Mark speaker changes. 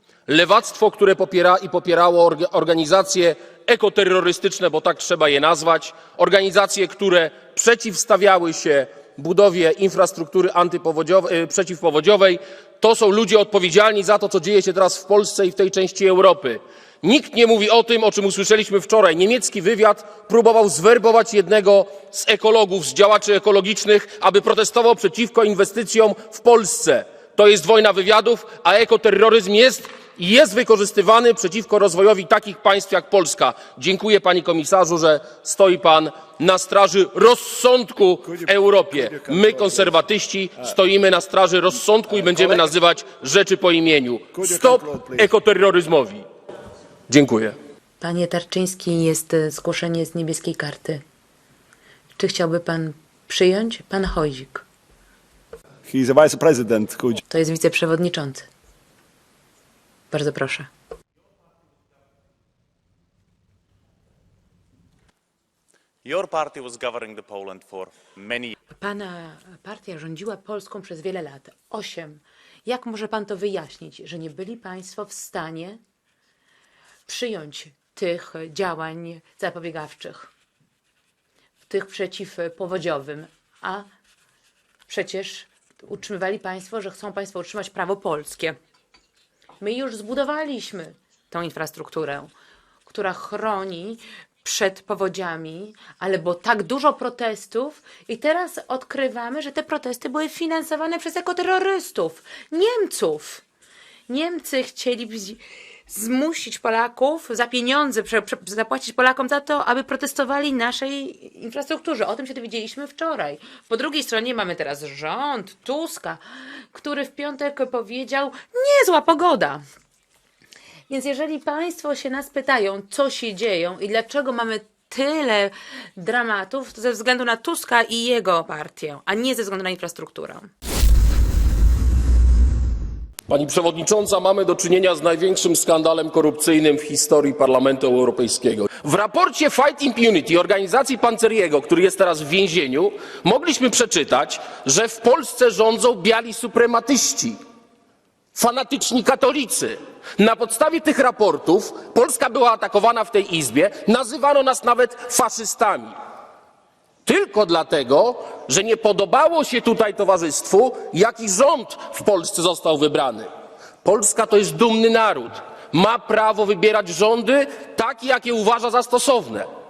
Speaker 1: Lewactwo, które popiera i popierało orga- organizacje ekoterrorystyczne, bo tak trzeba je nazwać, organizacje, które przeciwstawiały się budowie infrastruktury e, przeciwpowodziowej, to są ludzie odpowiedzialni za to, co dzieje się teraz w Polsce i w tej części Europy. Nikt nie mówi o tym, o czym usłyszeliśmy wczoraj. Niemiecki wywiad próbował zwerbować jednego z ekologów, z działaczy ekologicznych, aby protestował przeciwko inwestycjom w Polsce. To jest wojna wywiadów, a ekoterroryzm jest i jest wykorzystywany przeciwko rozwojowi takich państw jak Polska. Dziękuję panie komisarzu, że stoi pan na straży rozsądku w Europie. My, konserwatyści, stoimy na straży rozsądku i będziemy nazywać rzeczy po imieniu. Stop ekoterroryzmowi. Dziękuję.
Speaker 2: Panie Tarczyński, jest zgłoszenie z niebieskiej karty. Czy chciałby pan przyjąć? Pan Hojzik.
Speaker 3: He's a vice president. Could
Speaker 2: To jest wiceprzewodniczący. Bardzo proszę.
Speaker 4: Your party was governing the Poland for many
Speaker 2: Pana partia rządziła Polską przez wiele lat. Osiem. Jak może pan to wyjaśnić, że nie byli państwo w stanie przyjąć tych działań zapobiegawczych, tych przeciwpowodziowym, a przecież utrzymywali państwo, że chcą państwo utrzymać prawo polskie. My już zbudowaliśmy tą infrastrukturę, która chroni przed powodziami, ale było tak dużo protestów i teraz odkrywamy, że te protesty były finansowane przez ekoterrorystów, Niemców. Niemcy chcieli zmusić Polaków za pieniądze, prze, prze, zapłacić Polakom za to, aby protestowali naszej infrastrukturze. O tym się dowiedzieliśmy wczoraj. Po drugiej stronie mamy teraz rząd Tuska, który w piątek powiedział, niezła pogoda. Więc jeżeli Państwo się nas pytają, co się dzieje i dlaczego mamy tyle dramatów, to ze względu na Tuska i jego partię, a nie ze względu na infrastrukturę.
Speaker 1: Pani przewodnicząca, mamy do czynienia z największym skandalem korupcyjnym w historii Parlamentu Europejskiego. W raporcie Fight Impunity organizacji Panceriego, który jest teraz w więzieniu, mogliśmy przeczytać, że w Polsce rządzą biali suprematyści, fanatyczni katolicy. Na podstawie tych raportów Polska była atakowana w tej izbie, nazywano nas nawet faszystami. Tylko dlatego, że nie podobało się tutaj towarzystwu, jaki rząd w Polsce został wybrany. Polska to jest dumny naród. Ma prawo wybierać rządy takie, jakie uważa za stosowne.